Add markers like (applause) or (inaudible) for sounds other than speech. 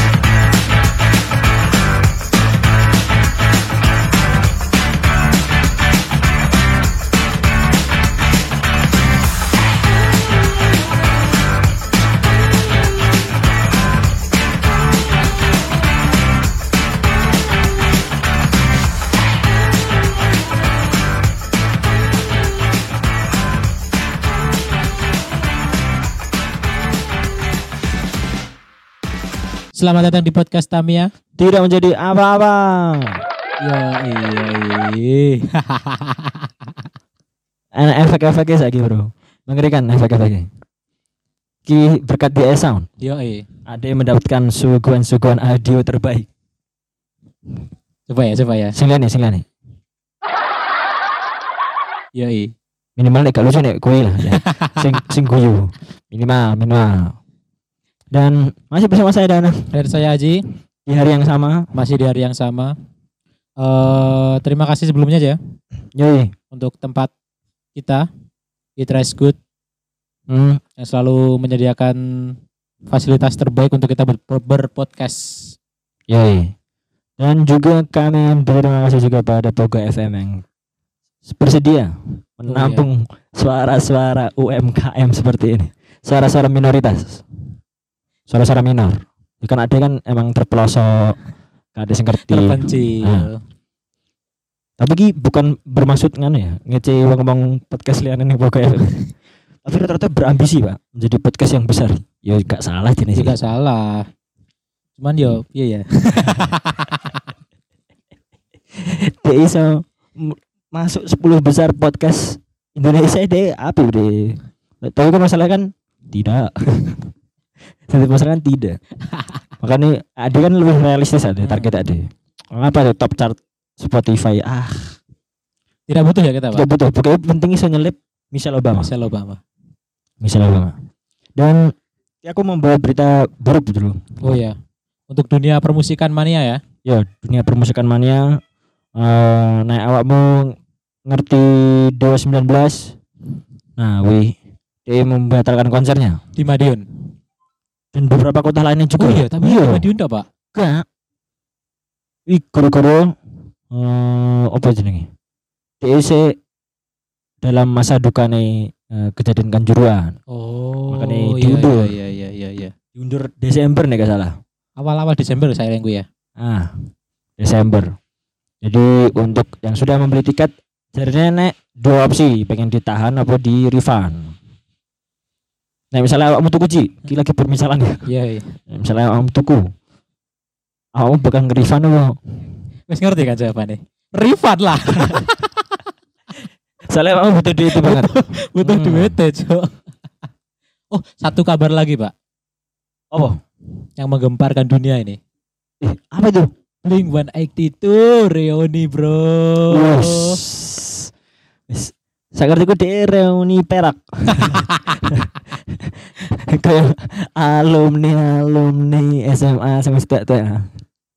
Selamat datang di podcast Tamia. Tidak menjadi apa-apa. Yo iya. (laughs) Enak efek-efeknya lagi bro. Mengerikan efek-efeknya. Ki berkat di sound. Yo Ada yang mendapatkan suguhan-suguhan audio terbaik. Coba ya, coba ya. Sing liane, sing liane. Yo Minimal nek gak lucu nek kue lah. Ya. (laughs) sing sing guyu. Minimal, minimal. Dan masih bersama saya Dana Dan saya Aji di hari yang sama. masih di hari yang sama. Eh terima kasih sebelumnya aja Yoi. untuk tempat kita It Rice Good Hmm. yang selalu menyediakan fasilitas terbaik untuk kita ber berpodcast. Yoi. Dan juga kami berterima kasih juga pada Poga FM yang bersedia menampung suara-suara UMKM seperti ini. Suara-suara minoritas. Suara-suara minor. Ya kan ada kan emang terpelosok, gak ada yang ngerti. Terpencil. Ah. Tapi ki bukan bermaksud ngono ya, ngece ngomong podcast liane nih FM. Tapi rata-rata berambisi, Pak, menjadi podcast yang besar. Ya gak salah jenis Tidak salah. Cuman yo, iya ya. (laughs) dia iso masuk 10 besar podcast Indonesia deh apa deh tapi kan masalah kan tidak (laughs) tapi masalah kan tidak. Makanya ada kan lebih realistis ada target ada apa tuh top chart Spotify? Ah. Tidak butuh ya kita, tidak Pak. butuh. Pokoknya penting iso nyelip Michelle Obama. Michelle Obama. Michelle Obama. Dan ya aku membawa berita buruk dulu. Oh ya. Untuk dunia permusikan mania ya. ya dunia permusikan mania. Eh naik awakmu ngerti Dewa 19 nah wih dia membatalkan konsernya. Di Madiun. Dan beberapa kota lainnya juga Oh iya, tapi iya di Madiun enggak, Pak? enggak wih goro-goro eh apa jenenge DEC dalam masa duka nih kejadian kanjuruan Oh. Makanya iya, diundur. Iya, iya, iya, iya. diundur Desember nih gak salah Awal-awal Desember saya gue ya. ah Desember jadi untuk yang sudah membeli tiket jadinya nek dua opsi pengen ditahan apa di refund nah misalnya awakmu tuku Ji iki lagi permisalan ya Iya, iya. Nah, misalnya awakmu tuku awakmu bakal nge-refund apa Wes ngerti kan jawabannya? Refund lah, (laughs) soalnya awakmu butuh duit itu banget butuh Hmm. duit ya, Cok. Oh, satu kabar lagi, Pak, apa yang menggemparkan dunia ini. eh apa itu Blink 182 reuni, Bro. Wes. Wes. Saya ngerti ku dia reuni perak. (laughs) (laughs) Kayak alumni alumni SMA semester tuh ya.